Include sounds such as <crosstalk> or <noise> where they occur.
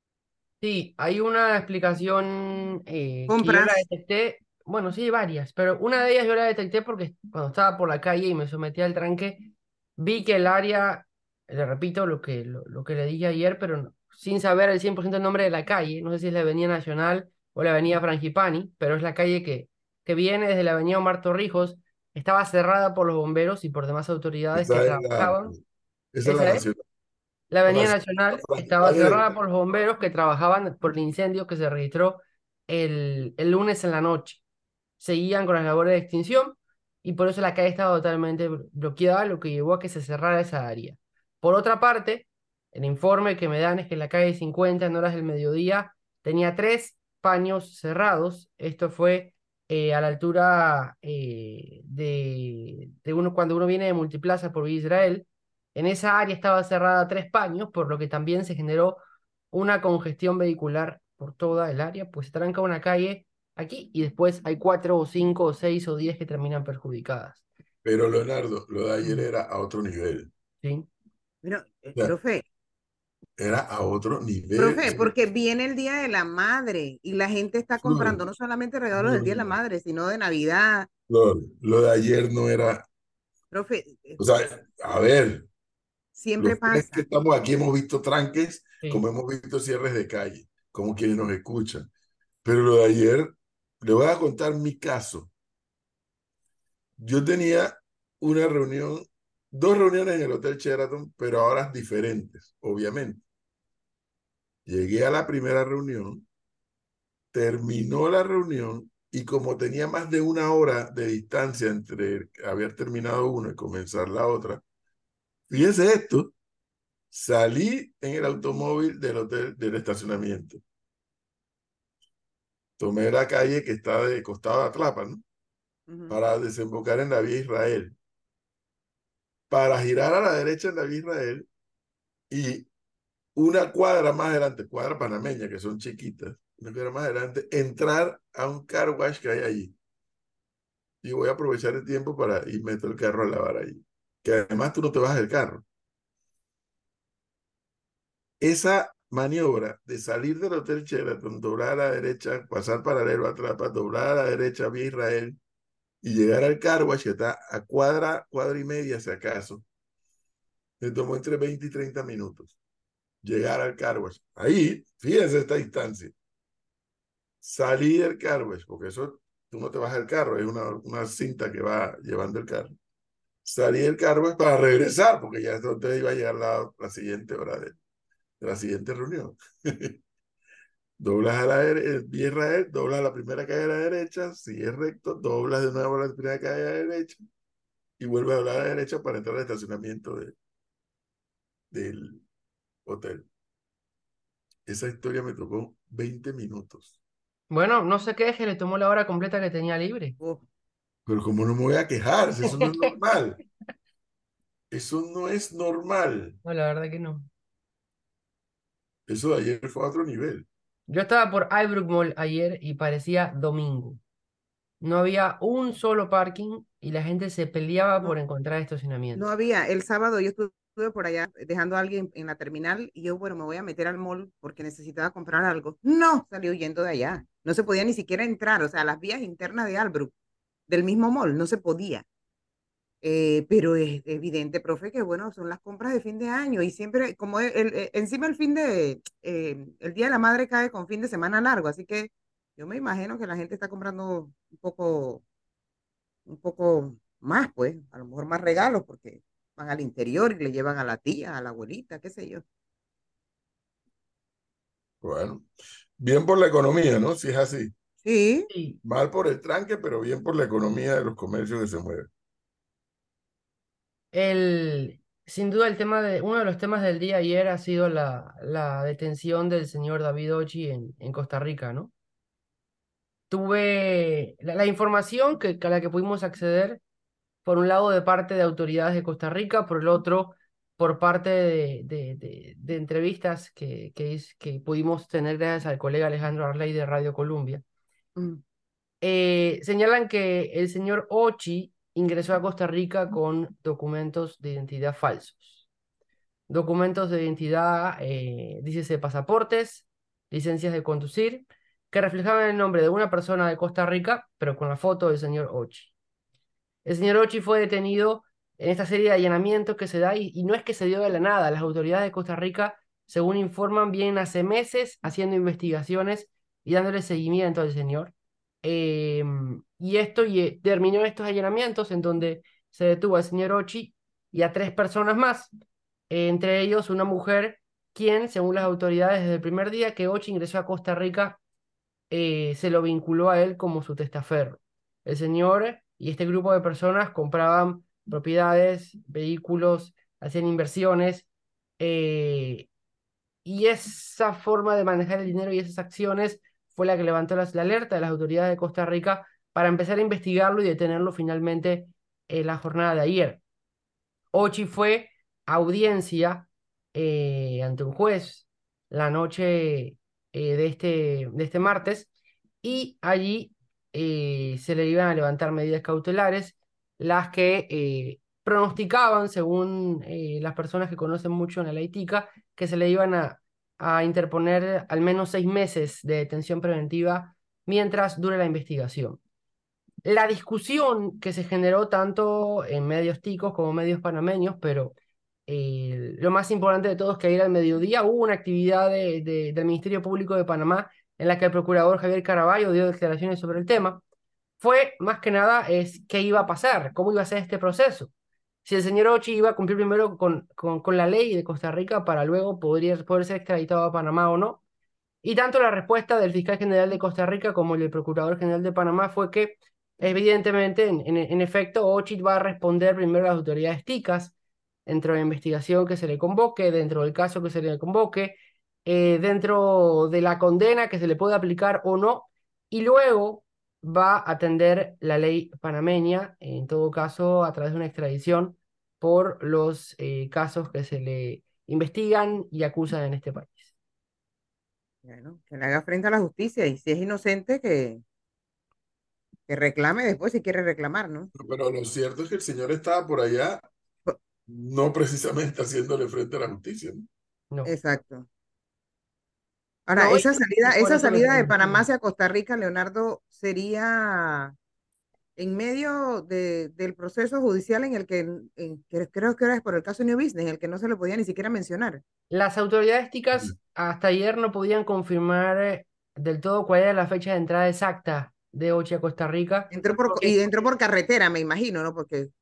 Sí, hay una explicación eh, que yo la detecté, bueno, sí, varias, pero una de ellas yo la detecté porque cuando estaba por la calle y me sometí al tranque, vi que el área, le repito lo que, lo, lo que le dije ayer, pero no- sin saber el 100% el nombre de la calle, no sé si es la Avenida Nacional o la Avenida Frangipani, pero es la calle que, que viene desde la Avenida Omar Torrijos, estaba cerrada por los bomberos y por demás autoridades que la, trabajaban. esa es la nacional. La Avenida nacional, estaba cerrada por los bomberos que trabajaban por el incendio que se registró el, el lunes en la noche. Seguían con las labores de extinción y por eso la calle estaba totalmente blo- bloqueada, lo que llevó a que se cerrara esa área. Por otra parte, el informe que me dan es que la calle 50 en horas del mediodía tenía tres paños cerrados. Esto fue eh, a la altura eh, de, de uno, cuando uno viene de Multiplaza por Villa Israel. En esa área estaba cerrada tres paños, por lo que también se generó una congestión vehicular por toda el área, pues se tranca una calle aquí y después hay cuatro o cinco o seis o diez que terminan perjudicadas. Pero Leonardo, lo de ayer era a otro nivel. ¿sí? Pero, eh, profe, era a otro nivel. profe, porque viene el Día de la Madre y la gente está comprando no solamente regalos del Día de la Madre, sino de Navidad. Lo de ayer no era, Profe, o sea, a ver, siempre los tres que pasa. estamos aquí hemos visto tranques, Sí. como hemos visto cierres de calle, como quienes nos escuchan. Pero lo de ayer, le voy a contar mi caso. Yo tenía una reunión, dos reuniones en el Hotel Sheraton, pero a horas diferentes, obviamente. Llegué a la primera reunión, terminó la reunión y como tenía más de una hora de distancia entre haber terminado una y comenzar la otra, fíjense esto, salí en el automóvil del hotel, del estacionamiento. Tomé la calle que está de costado de Atlapa, ¿no? Para desembocar en la vía Israel. Para girar a la derecha en la vía Israel y una cuadra más adelante, cuadra panameña, que son chiquitas, una cuadra más adelante, entrar a un car que hay allí. Y voy a aprovechar el tiempo para ir meto el carro a lavar allí. Que además tú no te bajas del carro. Esa maniobra de salir del Hotel Sheraton, doblar a la derecha, pasar paralelo a Atlapa, doblar a la derecha vía Israel y llegar al car que está a cuadra, cuadra y media si acaso, me tomó entre 20 y 30 minutos llegar al car wash. Ahí, fíjense esta distancia. Salí del car wash, porque eso tú no te vas del carro, es una, una cinta que va llevando el carro. Salí del car wash para regresar, porque ya entonces iba a llegar la, la siguiente hora de, la siguiente reunión. <laughs> doblas a la derecha, Israel, doblas a la primera calle a la derecha, sigues recto, doblas de nuevo a la primera calle a la derecha y vuelves a la derecha para entrar al estacionamiento de, del hotel. Esa historia me tocó 20 minutos. Bueno, no se queje, le tomó la hora completa que tenía libre. Pero como no me voy a quejar, si eso no es <laughs> normal. Eso no es normal. No, la verdad que no. Eso de ayer fue a otro nivel. Yo estaba por Albrook Mall ayer y parecía domingo. No había un solo parking y la gente se peleaba por encontrar estacionamiento. no había. El sábado yo estu- estuve por allá dejando a alguien en la terminal y yo, bueno, me voy a meter al mall porque necesitaba comprar algo. No, salió huyendo de allá. No se podía ni siquiera entrar, o sea, las vías internas de Albrook, del mismo mall, no se podía. Eh, pero es evidente, profe, que bueno, son las compras de fin de año y siempre, como el- encima el fin de, eh, el Día de la Madre cae con fin de semana largo, así que yo me imagino que la gente está comprando un poco, un poco más, pues, a lo mejor más regalos porque van al interior y le llevan a la tía, a la abuelita, qué sé yo. Bueno, bien por la economía, ¿no? Si es así. Sí, Mal por el tranque, pero bien por la economía de los comercios que se mueven. el, sin duda el tema de, uno de los temas del día ayer ha sido la, la detención del señor David Ochi en, en Costa Rica, ¿no? Tuve la, la información que, a la que pudimos acceder, por un lado de parte de autoridades de Costa Rica, por el otro por parte de, de, de, de entrevistas que, que, es, que pudimos tener gracias al colega Alejandro Arley de Radio Colombia. mm, Eh, señalan que el señor Ochi ingresó a Costa Rica con documentos de identidad falsos. Documentos de identidad, eh, dícese pasaportes, licencias de conducir, que reflejaban el nombre de una persona de Costa Rica, pero con la foto del señor Ochi. El señor Ochi fue detenido en esta serie de allanamientos que se da y, no es que se dio de la nada. Las autoridades de Costa Rica, según informan, vienen hace meses haciendo investigaciones y dándole seguimiento al señor. Em, y esto eh, terminó estos allanamientos en donde se detuvo al señor Ochi y a tres personas más, entre ellos una mujer quien, según las autoridades desde el primer día que Ochi ingresó a Costa Rica, eh, se lo vinculó a él como su testaferro. El señor y este grupo de personas compraban propiedades, vehículos, hacían inversiones, eh, y esa forma de manejar el dinero y esas acciones fue la que levantó la, alerta de las autoridades de Costa Rica para empezar a investigarlo y detenerlo finalmente en la jornada de ayer. Ochi fue audiencia eh, ante un juez la noche eh, de, este, de este martes y allí eh, se le iban a levantar medidas cautelares, las que pronosticaban, según las personas que conocen mucho en la leitica, que se le iban a a interponer al menos seis meses de detención preventiva mientras dure la investigación. La discusión que se generó tanto en medios ticos como medios panameños, pero eh, lo más importante de todo es que ayer al mediodía hubo una actividad del Ministerio Público de Panamá en la que el procurador Javier Caraballo dio declaraciones sobre el tema. Fue más que nada es qué iba a pasar, cómo iba a ser este proceso si el señor Ochi iba a cumplir primero con, con, la ley de Costa Rica para luego poder, poder ser extraditado a Panamá o no. Y tanto la respuesta del fiscal general de Costa Rica como el del procurador general de Panamá fue que, evidentemente, en, en, efecto, Ochi va a responder primero a las autoridades ticas dentro de la investigación que se le convoque, dentro del caso que se le convoque, eh, dentro de la condena que se le puede aplicar o no, y luego va a atender la ley panameña, en todo caso a través de una extradición por los eh, casos que se le investigan y acusan en este país. Bueno, que le haga frente a la justicia y si es inocente que, que reclame después si quiere reclamar, ¿no? Pero lo cierto es que el señor estaba por allá no precisamente haciéndole frente a la justicia, ¿no? no. Exacto. Ahora, esa salida, esa salida de Panamá hacia Costa Rica, Leonardo, sería en medio de, del proceso judicial en el que, creo que era por el caso New Business, en el que no se le podía ni siquiera mencionar. Las autoridades ticas hasta ayer no podían confirmar eh, del todo cuál era la fecha de entrada exacta de Ochi a Costa Rica. Entró por, y entró por carretera, me imagino, ¿no? Porque...